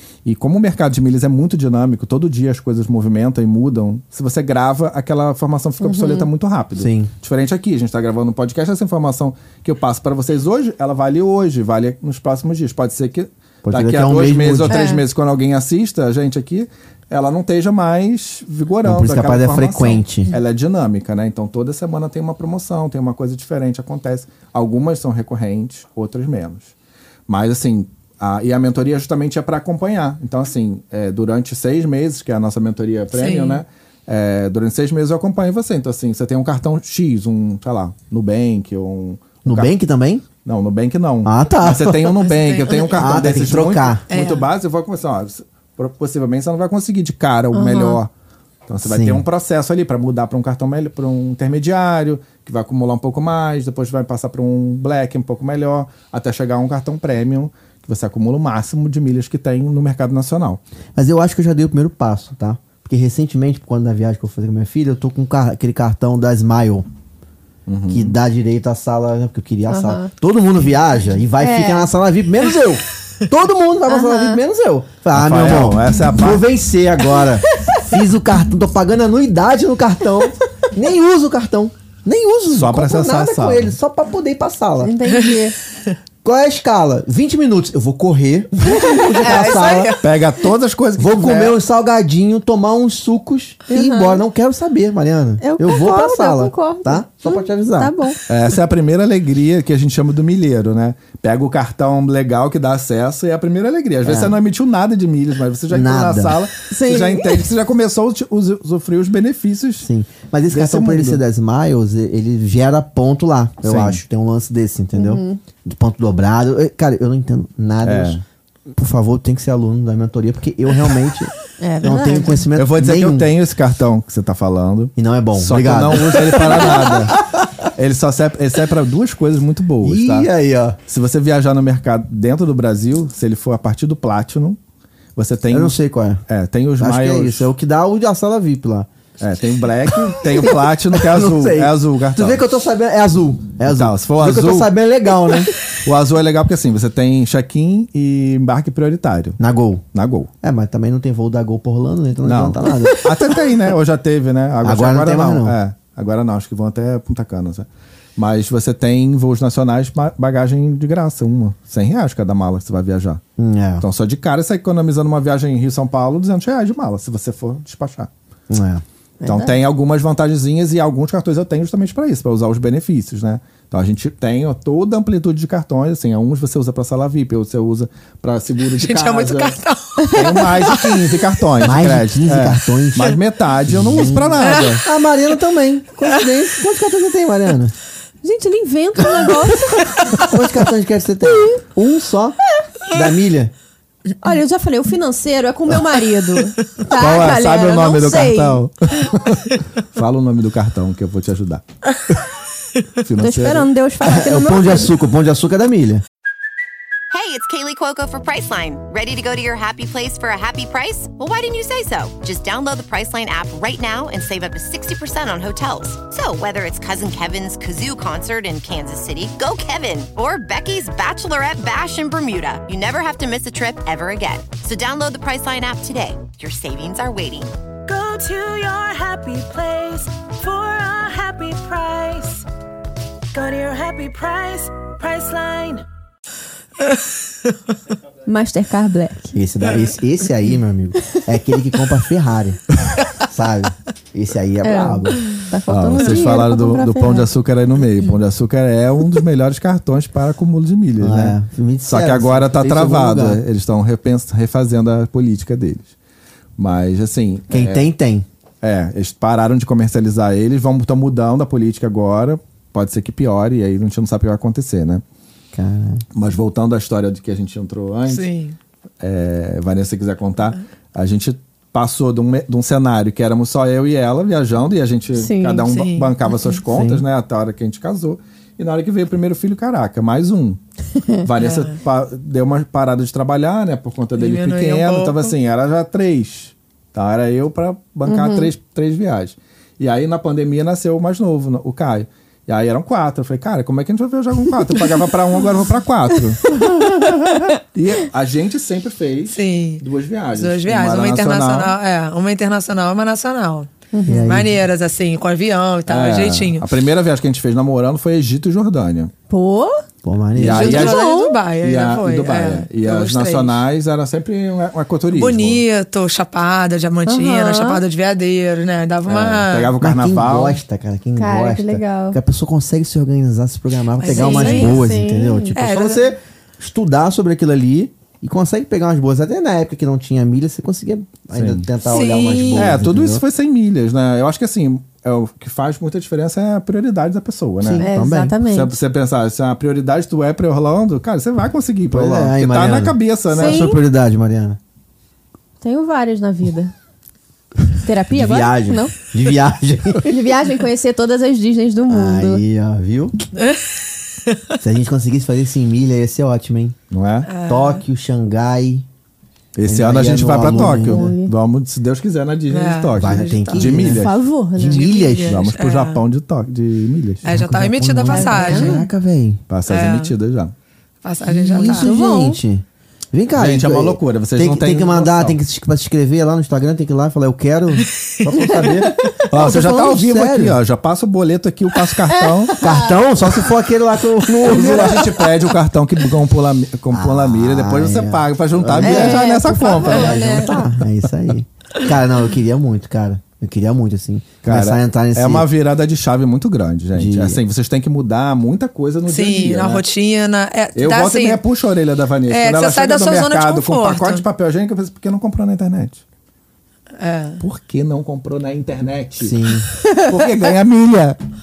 E como o mercado de milhas é muito dinâmico, todo dia as coisas movimentam e mudam. Se você grava, aquela informação fica obsoleta muito rápido. Uhum. Sim. Diferente aqui, a gente está gravando um podcast, essa informação que eu passo para vocês hoje, ela vale hoje, vale nos próximos dias. Pode ser que Pode ser daqui daqui a a um dois mês meses mude. ou três É. meses, quando alguém assista a gente aqui, ela não esteja mais vigorando. Então, por isso que a aquela parada é informação. frequente. Ela é dinâmica, né? Então toda semana tem uma promoção, tem uma coisa diferente, acontece. Algumas são recorrentes, outras menos. Mas assim, a- e a mentoria justamente é para acompanhar. Então, assim, é, durante seis meses, que é a nossa mentoria premium, Sim. né? É, durante seis meses eu acompanho você. Então, assim, você tem um cartão X, um, sei lá, Nubank ou um. um car- Nubank também? Não, Nubank não. Ah, tá. Mas você tem um Nubank, eu tenho um cartão Ah, tá, tem desses que trocar. Muito, muito É. base, eu vou começar. Ó, você- pro- possivelmente você não vai conseguir de cara o melhor. Então você vai Sim. ter um processo ali para mudar para um cartão melhor, para um intermediário, que vai acumular um pouco mais, depois vai passar para um black um pouco melhor, até chegar a um cartão premium, que você acumula o máximo de milhas que tem no mercado nacional. Mas eu acho que eu já dei o primeiro passo, tá? Porque recentemente, por conta da viagem que eu fui fazer com a minha filha, eu tô com um car- aquele cartão da Smile. Uhum. Que dá direito à sala, né? Porque eu queria a sala. Todo mundo viaja e vai É. ficar na sala VIP, menos eu. Todo mundo vai pra sala VIP, menos eu. Fala, ah, meu Rafael, irmão, essa é a vou parte- vencer agora. Fiz o cartão, tô pagando anuidade no cartão. Nem uso o cartão. Nem uso. Só pra compro acessar a nada com sala. ele, só pra poder ir pra sala. Entendi. Qual é a escala? 20 minutos. Eu vou correr, 20 minutos pra sala. Pega todas as coisas que Né? Vou tiver. comer um salgadinho, tomar uns sucos e ir embora. Não quero saber, Mariana. Eu, Eu vou concordo, pra eu sala. concordo. Tá? Só pra te avisar. Tá bom. Essa é a primeira alegria que a gente chama do milheiro, né? Pega o cartão legal que dá acesso e é a primeira alegria. Às vezes você não emitiu nada de milhas, mas você já entrou na Nada. sala, Sim. você já entende, você já começou a usu- usufruir os benefícios. Sim. Mas esse Desse cartão pra ele mundo. ser das Miles, e- ele gera ponto lá, eu Sim. acho. Tem um lance desse, entendeu? Uhum. De ponto dobrado. Eu- Cara, eu não entendo nada. É. mas, por favor, tem que ser aluno da mentoria, porque eu realmente É não verdade. tenho conhecimento Eu vou dizer nenhum. que eu tenho esse cartão que você tá falando. E não é bom. Só Obrigado. que eu não uso ele para nada. Ele só serve, ele serve para duas coisas muito boas, tá? Ih, é. aí, ó. Se você viajar no mercado dentro do Brasil, se ele for a partir do Platinum, você tem Eu não sei qual é. É, tem os Acho que é maiores- isso. É o que dá o da sala VIP lá. É, tem o Black, tem o Platinum, que é Não azul. sei. É azul o cartão. Tu vê que eu tô sabendo. É azul. É azul. Então, se for tu vê que eu tô azul- sabendo é legal, né? O azul é legal porque assim, você tem check-in e embarque prioritário Na Gol. na Gol. É, mas também não tem voo da Gol por Orlando, né? Então não, Não. adianta nada. Até tem, né? Ou já teve, né? Agora não tem mais, não. É, agora não, acho que vão até Punta Cana. sabe? Mas você tem voos nacionais, ba- bagagem de graça, uma. 100 reais cada mala que você vai viajar. Hum, é. Então só de cara você economizando uma viagem em Rio-São Paulo, 200 reais de mala, se você for despachar. Não é. Então tem algumas vantagenzinhas e alguns cartões eu tenho justamente para isso, para usar os benefícios, né? Então a gente tem ó, toda a amplitude de cartões, assim, alguns você usa para sala VIP, outros você usa para seguro de Gente, casa. é muito cartão. Tenho mais de 15 cartões. de Mais de crédito. 15 cartões? Mas metade eu não uso pra nada. É, A Mariana também. Coincidência. Quantos cartões você tem, Mariana? Gente, ele inventa um negócio. Quantos cartões de crédito você tem? Um só? Da milha? Olha, eu já falei, o financeiro é com meu marido. Tá, Qual é? galera? Sabe o nome não do sei. cartão? Fala o nome do cartão que eu vou te ajudar. Tô Financeiro. esperando Deus falar aqui É no o meu pão de açúcar. O pão de açúcar é da milha. Hey, it's Kaylee Cuoco for Priceline. Ready to go to your happy place for a happy price? Well, why didn't you say so? Just download the Priceline app right now and save up to 60% on hotels. So, whether it's Cousin Kevin's Kazoo concert in Kansas City, go Kevin, or Becky's Bachelorette Bash in Bermuda, you never have to miss a trip ever again. So, download the Priceline app today. Your savings are waiting. Go to your happy place for a happy price. Go to your happy price, Priceline. Mastercard Black. Esse, daí, esse, esse aí, meu amigo, é aquele que compra Ferrari. sabe? Esse aí é, brabo. Tá Ó, faltando Ah, vocês dinheiro falaram pra do, comprar do pão de Ferrari. açúcar aí no meio. Pão de açúcar é um dos melhores cartões para acúmulo de milhas, Ah, né? é. Me Só disseram, que agora tá tem segundo travado. lugar. Eles estão refazendo a política deles. Mas assim. Quem é, tem, tem. É, eles pararam de comercializar eles, vão estão mudando a política agora. Pode ser que piore, e aí a gente não sabe o que vai acontecer, né? Cara, Mas voltando à história de que a gente entrou antes, Sim. é, Vanessa, se quiser contar, a gente passou de um, me- de um cenário que éramos só eu e ela viajando e a gente, Sim, cada um ba- sim. bancava suas contas, né? Até a hora que a gente casou. E na hora que veio o primeiro filho, caraca, mais um. Vanessa pa- deu uma parada de trabalhar, né? Por conta dele É. Diminuiu um pequeno. pouco. Tava assim, era já três. Então era eu pra Uhum. bancar três, três viagens. E aí na pandemia nasceu o mais novo, no- o Caio. E aí eram quatro. Eu falei, cara, como é que a gente vai viajar com quatro? Eu pagava pra um, agora eu vou pra quatro. E a gente sempre fez Sim. duas viagens. Duas viagens, uma, era internacional, é, uma internacional e uma nacional. Uhum. E aí? Maneiras, assim, com avião e tal, É, jeitinho. A primeira viagem que a gente fez namorando foi Egito e Jordânia. Pô, pô, maneiro. aí- as- Jordânia e Dubai, e ainda a- foi, e Dubai, é. é. E Foram as os três. nacionais era sempre um, um ecoturismo. Bonito, Chapada, Diamantina, Aham. Chapada de Veadeiros, né? Dava uma. É, pegava o Mas carnaval. Quem gosta, cara, quem Cara, que gosta. legal. é Que a pessoa consegue se organizar, se programar pra Mas pegar sim, umas sim, boas, sim. entendeu? Tipo, É, só verdade. você estudar sobre aquilo ali e consegue pegar umas boas. Até na época que não tinha milha, você conseguia ainda tentar Sim. olhar umas boas. É, tudo entendeu? isso foi 100 milhas, né? Eu acho que assim, é, o que faz muita diferença é a prioridade da pessoa, né? Sim. é, Também. Se exatamente. você pensar, se a prioridade tu é pra Orlando, cara, você vai conseguir ir pra Pois é, Orlando. aí, porque tá Mariana. na cabeça, Qual é né? a sua prioridade, Mariana? Tenho várias na vida. Terapia De agora? viagem. Não. De viagem. De viagem, conhecer todas as Disneys do mundo. Aí, ó, viu? Se a gente conseguisse fazer 100 milha, ia ser ótimo, hein? Não é? Ah. Tóquio, Xangai. Esse Ainda ano a ia gente é no vai pra aluno Tóquio. ainda. Vamos, se Deus quiser, na Disney É. de Tóquio. Vai, tem que ir, de né? Por milhas. favor, né? De milhas. milhas. Vamos pro É. Japão de, Tóquio, de milhas. É, já tá emitida a passagem. Caraca, velho. Passagem É. emitida já. Passagem já isso, tá. gente. Vem cá, então, Gente, é uma loucura, vocês tem, não que- têm tem que mandar, noção. tem que se, pra se inscrever lá no Instagram, tem que ir lá e falar, eu quero. Só pra eu saber. Ó, Não, você tô já tá falando ao vivo sério. aqui, ó. Já passa o boleto aqui, eu passo o cartão. Cartão? Só se for aquele lá que eu não uso. Primeiro a gente pede o cartão que compula, compula a milha, depois você é. paga pra juntar a milha É, já nessa por compra. favor, né? né? Tá, é isso aí. Cara, não, eu queria muito, cara. Eu queria muito, assim. começar a Cara, entrar nesse. é uma virada de chave muito grande, gente. De- Assim, vocês têm que mudar muita coisa no dia a Sim, dia, na né? rotina. É, Eu dá volto e assim, meia puxo a orelha da Vanessa. É, Quando que ela você sai chega da do sua zona de mercado com um conforto. pacote de papel higiênico, eu penso, por que não comprou na internet? é. Por que não comprou na internet? Sim. Porque ganha milha.